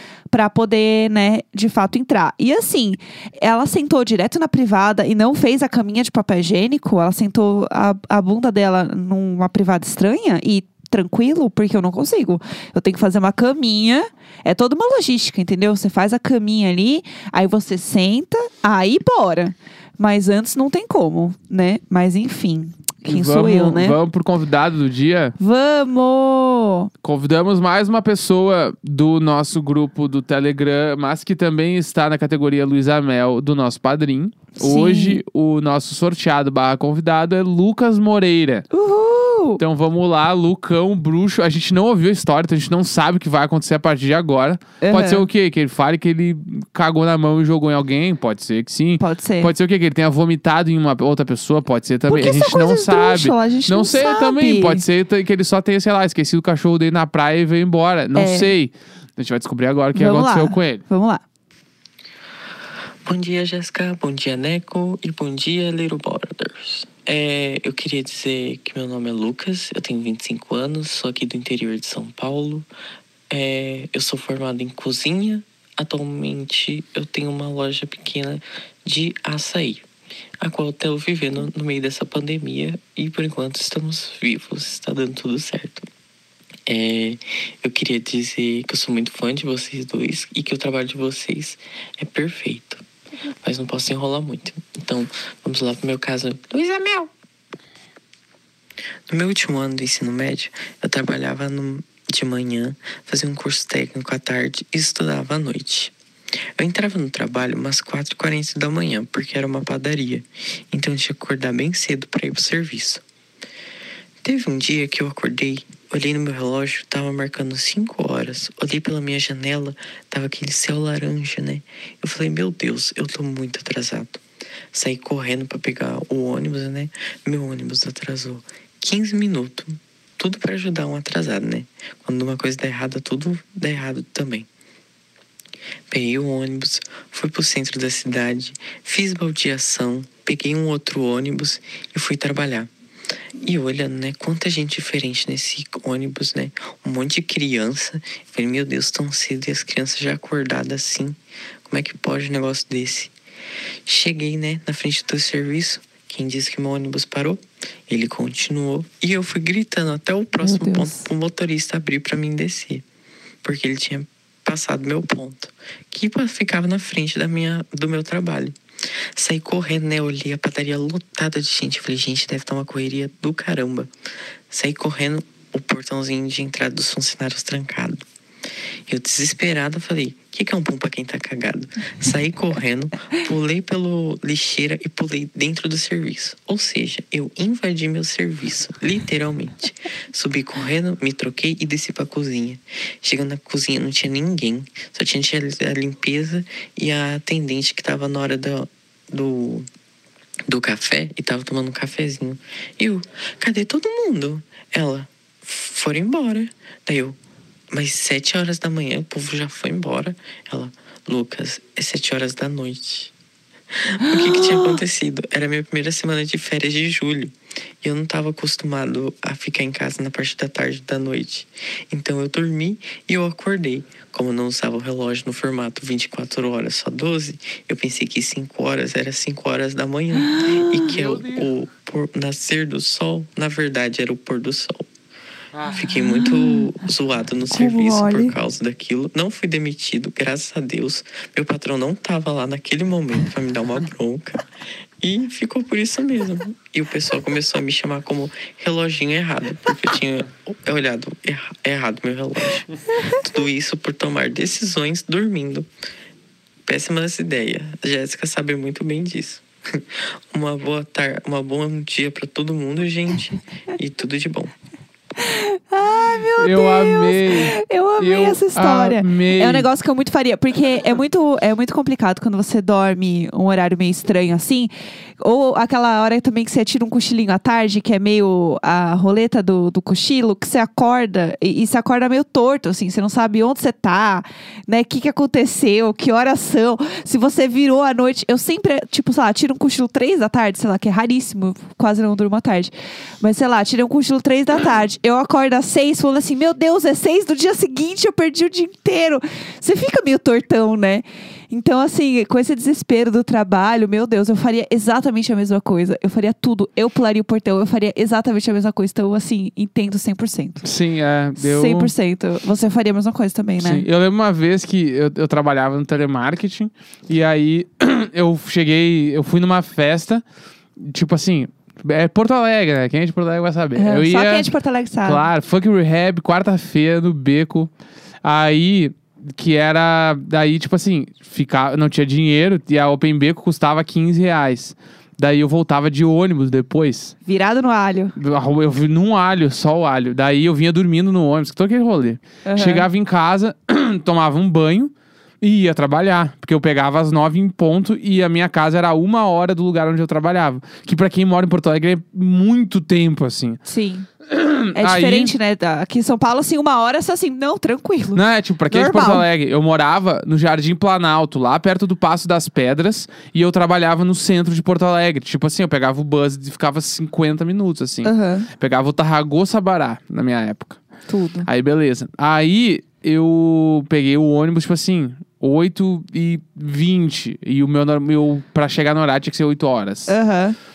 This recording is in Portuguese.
Pra poder, né, de fato entrar. E assim, ela sentou direto na privada e não fez a caminha de papel higiênico. Ela sentou a, a bunda dela numa privada estranha e tranquilo, porque eu não consigo. Eu tenho que fazer uma caminha. É toda uma logística, entendeu? Você faz a caminha ali, aí você senta, aí bora. Mas antes não tem como, né? Mas enfim, quem sou Vamos- eu, né? Vamos pro convidado do dia. Vamos! Convidamos mais uma pessoa do nosso grupo do Telegram, mas que também está na categoria Luísa Mel, do nosso padrinho. Sim. Hoje, o nosso sorteado barra convidado é Lucas Moreira. Uhul! Então vamos lá, Lucão, bruxo. A gente não ouviu a história, então a gente não sabe o que vai acontecer a partir de agora. Pode Aham. ser o quê? Que ele fale que ele cagou na mão e jogou em alguém? Pode ser que sim. Pode ser. Então, Pode ser o quê? Que ele tenha vomitado em uma outra pessoa? Pode ser Por também. que a gente essa coisa não sabe. esdrúxula? A gente não, não, sei sabe. também. Pode ser t- que ele só tenha, sei lá, esquecido o cachorro dele na praia e veio embora. Não É. sei. A gente vai descobrir agora o que Vamos aconteceu lá. com ele. Vamos lá. Bom dia, Jéssica. Bom dia, Neco. E bom dia, Little Borders. É, eu queria dizer que meu nome é Lucas, eu tenho 25 anos, sou aqui do interior de São Paulo. É, eu sou formado em cozinha. Atualmente, eu tenho uma loja pequena de açaí, a qual estou vivendo no meio dessa pandemia e, por enquanto, estamos vivos, está dando tudo certo. É, eu queria dizer que eu sou muito fã de vocês dois e que o trabalho de vocês é perfeito. Mas não posso enrolar muito. Então, vamos lá pro meu caso. Luísa Mel! No meu último ano do ensino médio, eu trabalhava no- de manhã, fazia um curso técnico à tarde e estudava à noite. Eu entrava no trabalho umas 4h40 da manhã, porque era uma padaria. Então, eu tinha que acordar bem cedo para ir pro serviço. Teve um dia que eu acordei, olhei no meu relógio, tava marcando 5 horas. Olhei pela minha janela, tava aquele céu laranja, né? Eu falei, meu Deus, eu tô muito atrasado. Saí correndo pra pegar o ônibus, né? Meu ônibus atrasou 15 minutos. Tudo pra ajudar um atrasado, né? Quando uma coisa dá errada, tudo dá errado também. Peguei o ônibus, fui pro centro da cidade, fiz baldeação, peguei um outro ônibus e fui trabalhar. E olhando, né? Quanta gente diferente nesse ônibus, né? Um monte de criança. Eu falei, meu Deus, tão cedo e as crianças já acordadas assim. Como é que pode um negócio desse? Cheguei, né, na frente do serviço. Quem disse que meu ônibus parou? Ele continuou. E eu fui gritando até o próximo Deus. ponto pro motorista abrir para mim descer. Porque ele tinha passado meu ponto. Que pa- ficava na frente da minha, do meu trabalho. Saí correndo, né? Olhei a padaria lotada de gente. Eu Falei, gente, deve estar uma correria do caramba. Saí correndo, o portãozinho de entrada dos funcionários trancado. Eu desesperada falei, o que, que é um pum pra quem tá cagado? Saí correndo, pulei pelo lixeira e pulei dentro do serviço. Ou seja, eu invadi meu serviço, literalmente. Subi correndo, me troquei e desci pra cozinha. Chegando na cozinha não tinha ninguém, só tinha tinha a limpeza e a atendente que tava na hora do, do, do café e tava tomando um cafezinho. Eu, cadê todo mundo? Ela, foram embora. Daí eu, mas sete horas da manhã o povo já foi embora. Ela, Lucas, é sete horas da noite. O que, que tinha acontecido? Era a minha primeira semana de férias de julho. E eu não estava acostumado a ficar em casa na parte da tarde e da noite. Então eu dormi e eu acordei. Como eu não usava o relógio no formato 24 horas, só 12, eu pensei que 5 horas era 5 horas da manhã. E que é o, o pôr- nascer do sol, na verdade, era o pôr do sol. Ah, Fiquei muito zoado no serviço olha. por causa daquilo. Não fui demitido, graças a Deus. Meu patrão não tava lá naquele momento pra me dar uma bronca. E ficou por isso mesmo. E o pessoal começou a me chamar como reloginho errado, porque eu tinha olhado erra- errado meu relógio. Tudo isso por tomar decisões dormindo. Péssima essa ideia. A Jéssica sabe muito bem disso. Uma boa tarde, uma boa um dia pra todo mundo, gente, e tudo de bom. eu Deus! amei. Eu amei Eu essa história. amei. É um negócio que eu muito faria, porque é muito, é muito complicado quando você dorme um horário meio estranho assim. Ou aquela hora também que você tira um cochilinho à tarde, que é meio a roleta do, do cochilo, que você acorda e, e você acorda meio torto, assim, você não sabe onde você tá, né? O que, que aconteceu, que horas são, se você virou à noite. Eu sempre, tipo, sei lá, tiro um cochilo três da tarde, sei lá, que é raríssimo, eu quase não durmo à tarde. Mas sei lá, tirei um cochilo três da tarde. Eu acordo às seis, falando assim: Meu Deus, é seis do dia seguinte, eu perdi o dia inteiro. Você fica meio tortão, né? Então, assim, com esse desespero do trabalho, meu Deus, eu faria exatamente a mesma coisa. Eu faria tudo. Eu pularia o portão, eu faria exatamente a mesma coisa. Então, assim, entendo 100%. Sim, é. Deu... 100%. Você faria a mesma coisa também, né? Sim. Eu lembro uma vez que eu, eu trabalhava no telemarketing e aí eu cheguei, eu fui numa festa, tipo assim, é Porto Alegre, né? Quem é de Porto Alegre vai saber. É, eu ia, Só quem é de Porto Alegre sabe. Claro, Funk Rehab, quarta-feira no beco. Aí que era daí tipo assim, ficar, não tinha dinheiro e a Open Beco custava 15 reais. Daí eu voltava de ônibus depois. Virado no alho. Eu eu vi num alho, só o alho. Daí eu vinha dormindo no ônibus, todo aquele rolê. Aham. Chegava em casa, tomava um banho e ia trabalhar. Porque eu pegava às nove em ponto e a minha casa era a uma hora do lugar onde eu trabalhava. Que pra quem mora em Porto Alegre é muito tempo, assim. Sim. É Aí- diferente, né? da- Aqui em São Paulo, assim, uma hora é só assim, não, tranquilo. Não, é tipo, pra quem é de Porto Normal. Alegre, eu morava no Jardim Planalto, lá perto do Passo das Pedras, e eu trabalhava no centro de Porto Alegre. Tipo assim, eu pegava o bus e ficava 50 minutos, assim. Aham, Pegava o Tarragô Sabará, na minha época. tudo. Aí, beleza. Aí eu peguei o ônibus, tipo assim, 8 e 20. E o meu, nor- meu pra chegar no horário tinha que ser 8 horas. Aham.